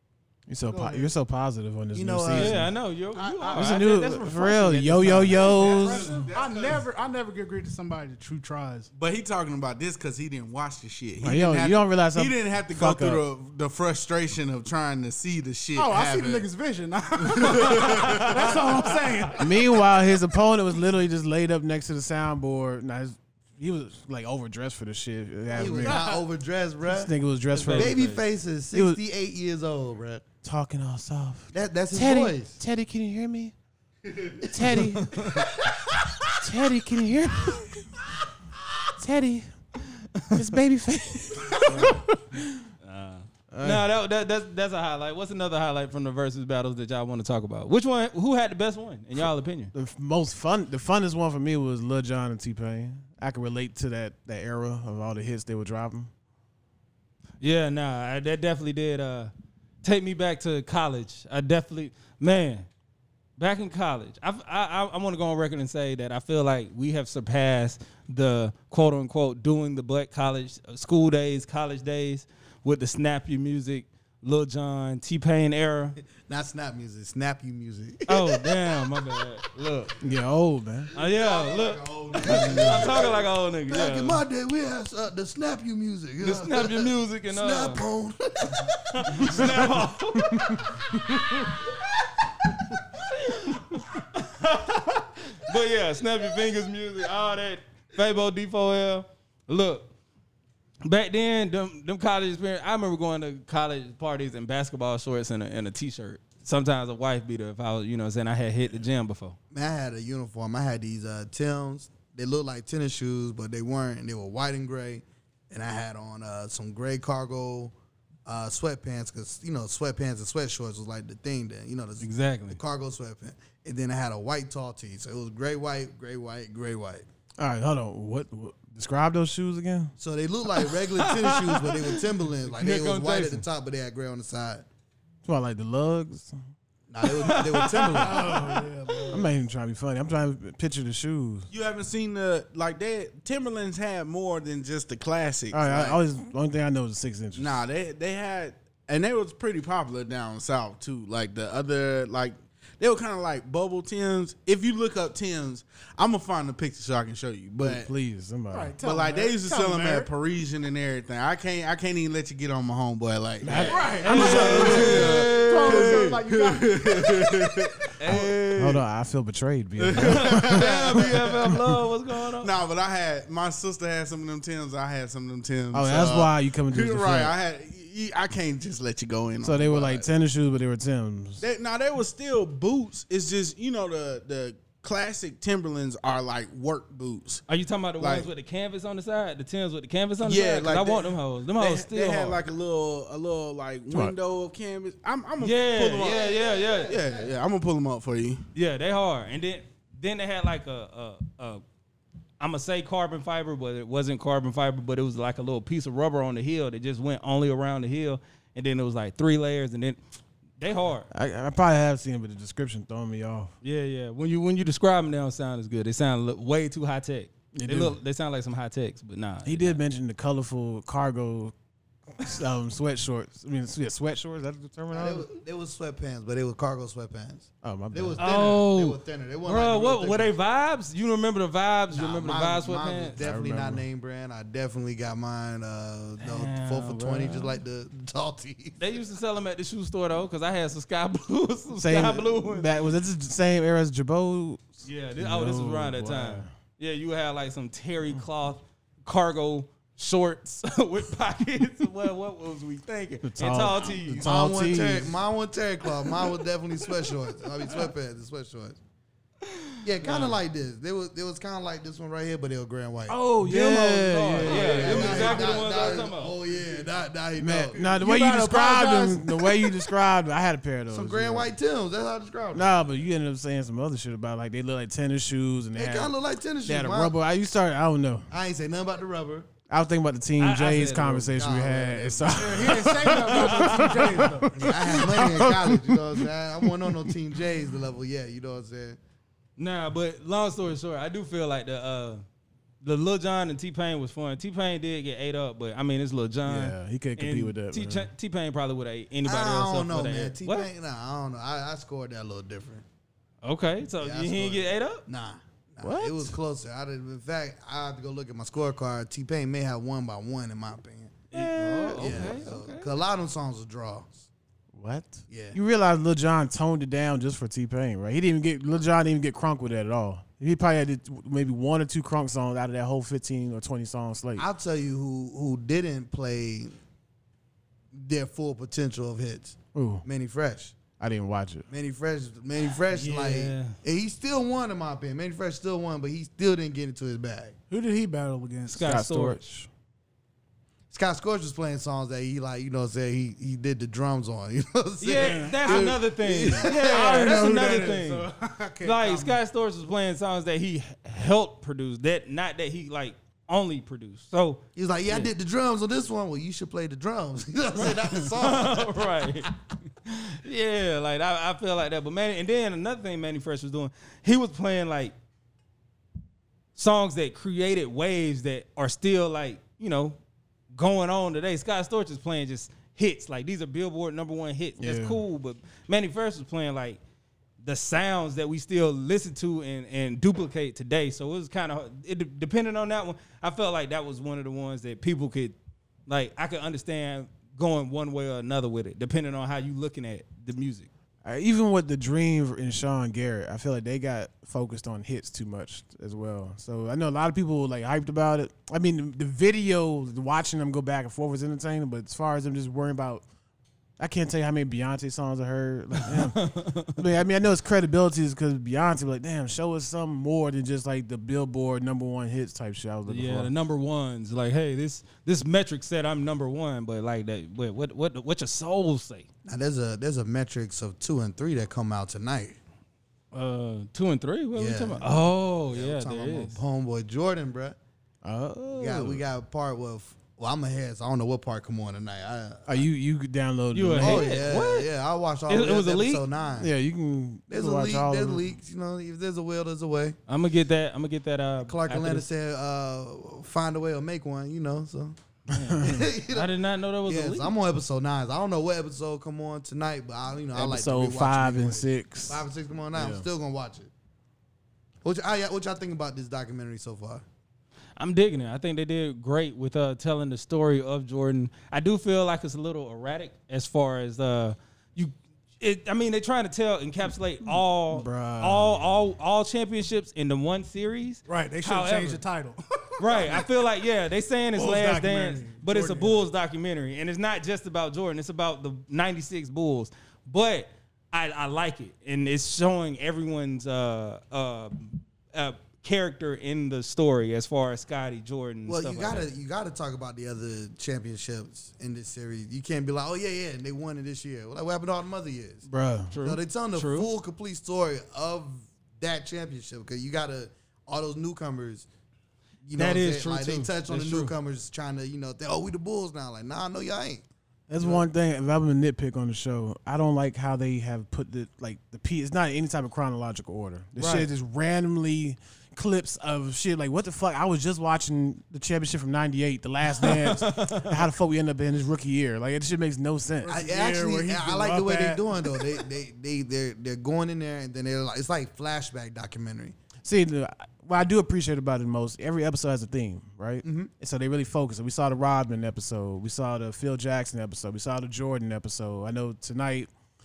You're so po- you're so positive on this You new know, uh, season. yeah, I know. Yo, you I- are. It's a I new think that's for refreshing real at this yo yo time. yo's. I never, I never give credit to somebody that true tries. But he talking about this because he didn't watch the shit. He Like, didn't yo, have you to- don't realize he I'm- didn't have to go fuck through the, the frustration of trying to see the shit. Oh, I see the happen. nigga's vision. that's all I'm saying. Meanwhile, his opponent was literally just laid up next to the soundboard. Now his, he was like overdressed for the shit. That he was nigga- not overdressed, bruh. this nigga was dressed for Babyface is He was- sixty eight years old, bruh. talking all soft. That that's his Teddy, voice. Teddy, can you hear me? Teddy, Teddy, can you hear me? Teddy, it's Babyface. No, that, that, that's that's a highlight. What's another highlight from the versus battles that y'all want to talk about? Which one? Who had the best one in y'all opinion? The f- most fun, the funnest one for me was Lil Jon and T Pain. I can relate to that that era of all the hits they were dropping. Yeah, nah, I, that definitely did uh, take me back to college. I definitely, man, back in college, I I, I, I want to go on record and say that I feel like we have surpassed the quote unquote doing the black college uh, school days, college days with the snappy music, Lil Jon, T Pain era. Not snap music, snap you music. Oh damn, my bad. Look, Get old man. uh, yeah, look, I'm talking like an old nigga. Back in yeah. my day, we had uh, the snap you music. The snap your music and uh, Snap on. snap off. but yeah, snap your fingers music, all that. Fabo D4L. Look, back then, them, them college experience, I remember going to college parties in basketball shorts and a, and a t-shirt. Sometimes a wife beater if I was, you know what I'm saying, I had hit the gym before. Man, I had a uniform. I had these uh, Tim's. They looked like tennis shoes, but they weren't. And they were white and gray. And I had on uh, some gray cargo uh, sweatpants because, you know, sweatpants and sweat shorts was like the thing then. You know, the, Exactly. the cargo sweatpants. And then I had a white tall tee. So it was gray, white, gray, white, gray, white. All right, hold on. What, what Describe those shoes again. So they look like regular tennis shoes, but they were Timberland. Like they Here was comes white at the Jason. top, but they had gray on the side. It's about like the lugs. Nah, they were, they were Timberland. Oh, I'm not even trying to be funny. I'm trying to picture the shoes. You haven't seen the like they Timberlands had more than just the classics. All right, Oh, I like- always only thing I know is the six inches. Nah, they they had and they was pretty popular down south too. Like the other like they were kind of like bubble Tims. If you look up Tims, I'm gonna find the picture so I can show you. But please somebody. All right, tell but like him, they Eric. used to Tell sell him, them at Eric. Parisian and everything. I can't I can't even let you get on my homeboy like that. Right. I'm just trying like you got Hold on, I feel betrayed. BFF. Damn, BFF love, what's going on? No, but I had my sister had some of them Tims. I had some of them Tims. oh, that's why you coming to You're the right. I right. had you- I can't just let you go in. So on they the were boy like that. tennis shoes, but they were Tim's. They, now they were still boots. It's just you know the the classic Timberlands are like work boots. Are you talking about the Like- ones with the canvas on the side? The tens with the canvas on the Yeah, side? 'Cause like I they- want them hoes. Them They, hoes they still had hard. like a little a little like window of canvas. I'm I'm gonna pull yeah, them up. yeah, yeah, yeah, yeah. yeah, yeah. I'm gonna pull them up for you. they hard. And then then they had like a a, a I'm gonna say carbon fiber, but it wasn't carbon fiber, but it was like a little piece of rubber on the heel that just went only around the heel, and then it was like three layers, and then they hard. I, I probably have seen, it, but the description throwing me off. Yeah, yeah. When you when you describe them, they don't sound as good. They sound look way too high tech. They, do. look they sound like some high techs, but nah. He did mention the colorful cargo um, sweat shorts. I mean, yeah, sweat shorts. That's They the terminology. were, they were sweatpants, but they were cargo sweatpants. Oh my bad. They were thinner. Oh, they were thinner. They weren't bro, like the real what thick were ones. they vibes? You remember the vibes? you Nah, remember the mine- vibes? mine was Sweatpants? Definitely not remember. name brand. I definitely got mine. Uh, no, Damn, four for twenty, bro. just like the, the tall tees. They used to sell them at the shoe store though, because I had some sky blue, some sky same blue ones. That was this the same era as Jabot. Yeah, this, oh, this was around that No time. way. Yeah, you had like some terry cloth cargo shorts with pockets. what, what was we thinking? and tall- tall the tees. tall- Mine wasn't terry, tees. mine wasn't terry cloth. Mine was definitely sweatshorts. I mean sweatpants and sweatshorts. Yeah, kind of like this. They was it was kind of like this one right here, but they were gray and white. Oh yeah, yeah, yeah, yeah. Yeah, It was nah, exactly nah, the ones nah, I was talking about. Oh yeah, nah, nah, he Man, know. no, the You way you better described apologize. them, the way you described, 'em, I had a pair of those. some gray and yeah. white Tims. That's how I described them. Nah, but you ended up saying some other shit about like they look like tennis shoes and they, They had, kind of look like tennis they shoes. had a Mine- rubber. I, you started. I don't know. I ain't say nothing about the rubber. I was thinking about the Team I- I J's said, conversation we nah, had. man. It's all- He didn't say nothing about those TJs, though. I had money in college. You know what I'm saying? I wasn't on no Team J's the level yet. You know what I'm saying? Nah, but long story short, I do feel like the uh, the Lil John and T Pain was fun. T Pain did get ate up, but I mean it's Lil John. Yeah, he couldn't compete with that, man. T Pain probably would have ate anybody I else. up don't for know, that. man. T What? Pain, nah, I don't know. I, I scored that a little different. Okay, so Yeah, I you didn't scored. get ate up. Nah. nah, What? It was closer. I did, in fact, I have to go look at my scorecard. T Pain may have won by one, in my opinion. Oh, okay, Yeah. so- okay. 'cause a lot of them songs are draws. What? Yeah. You realize Lil Jon toned it down just for T Pain, right? He didn't even get Lil Jon didn't even get crunk with that at all. He probably had to- maybe one or two crunk songs out of that whole fifteen or twenty song slate. I'll tell you who who didn't play their full potential of hits. Ooh, Manny Fresh. I didn't watch it. Manny Fresh, Manny Fresh, like Yeah. and he still won in my opinion. Manny Fresh still won, but he still didn't get into his bag. Who did he battle against? Scott Storch. Scott Scorch was playing songs that he like, you know, what I'm saying he he did the drums on. You know, what I'm saying? Yeah, that's another thing. Yeah, that's another thing. like Scott Storch was playing songs that he helped produce, that not that he like only produced. So He was like, yeah, I did the drums on this one. Well, you should play the drums. You know what I'm saying? Not the song. right. yeah, like I, I feel like that. But man, and then another thing Manny Fresh was doing, he was playing like songs that created waves that are still like, you know, going on today. Scott Storch is playing just hits. Like these are Billboard number one hits. That's Yeah. cool. But Manny Fresh was playing like the sounds that we still listen to and, and duplicate today. So it was kind of it de- depending on that one. I felt like that was one of the ones that people could like I could understand going one way or another with it, depending on how you looking at the music. Uh, even with the Dream and Sean Garrett, I feel like they got focused on hits too much as well. So I know a lot of people were like hyped about it. I mean, the, the video, watching them go back and forth was entertaining, but as far as them just worrying about, I can't tell you how many Beyonce songs I heard. Like, damn. I, mean, I mean, I know it's credibility is because Beyonce, but like, damn, show us something more than just like the Billboard number one hits type shit. I was looking Uh-huh. Yeah, for. the number ones. Like, hey, this this metric said I'm number one, but like that, but what what what your soul say? Now there's a there's a metrics of two and three that come out tonight. Uh, two and three. What are we Yeah. talking about? Oh yeah, Talking there about my is. Oh. homeboy Jordan, bruh. Oh, We got, we got a part with. Well, I'm ahead, so I don't know what part come on tonight. I, Oh, you you downloaded? You the a link. oh Ahead? yeah, What? yeah. I watched all. It- the it was a leak? Episode nine. Yeah, you can. There's you a can watch leak. all of There's them. leaks. You know, if there's a will, there's a way. I'm gonna get that. I'm gonna get that. Uh, Clark after Atlanta this. said, uh, "Find a way or make one." You know, so. You know? I did not know that was Yes, a leak. I'm on episode nine. I don't know what episode come on tonight, but I, you know, I like to Episode rewatch it five and anyway. six. Five and six come on now. I'm Yeah. still gonna watch it. What, y- I, what y'all think about this documentary so far? I'm digging it. I think they did great with uh, telling the story of Jordan. I do feel like it's a little erratic as far as uh, you. It, I mean, they're trying to tell encapsulate all, Bruh. all, all, all championships in the one series. Right, they should have However- changed the title. Right. I feel like yeah, they saying it's Bulls last documentary. dance, but it's a Jordan. Bulls documentary, and it's not just about Jordan. It's about the '96 Bulls. But I, I like it, and it's showing everyone's uh, uh, uh, character in the story as far as Scotty Jordan. and Well, stuff you like gotta that. you gotta talk about the other championships in this series. You can't be like, oh yeah, yeah, and they won it this year. Well, like what happened all the other years? Bruh. So they're telling the full complete story of that championship because you gotta all those newcomers. You know That what I'm is saying? true, Like they too. touch on That's the true. newcomers trying to you know, think, oh we the Bulls now. Like nah, no y'all ain't. That's one thing. If I'm a nitpick on the show, I don't like how they have put the like the P. It's not any type of chronological order. The shit is randomly clips of shit. Like what the fuck? I was just watching the championship from '98, the last dance. and how the fuck we end up in this rookie year? Like it shit makes no sense. I Yeah, where actually, he's I been like the up way they're at. doing though. They they they they're they're going in there and then they're like it's like flashback documentary. See, the, what I do appreciate about it most, every episode has a theme, right? Mm-hmm. So they really focus. We saw the Rodman episode. We saw the Phil Jackson episode. We saw the Jordan episode. I know tonight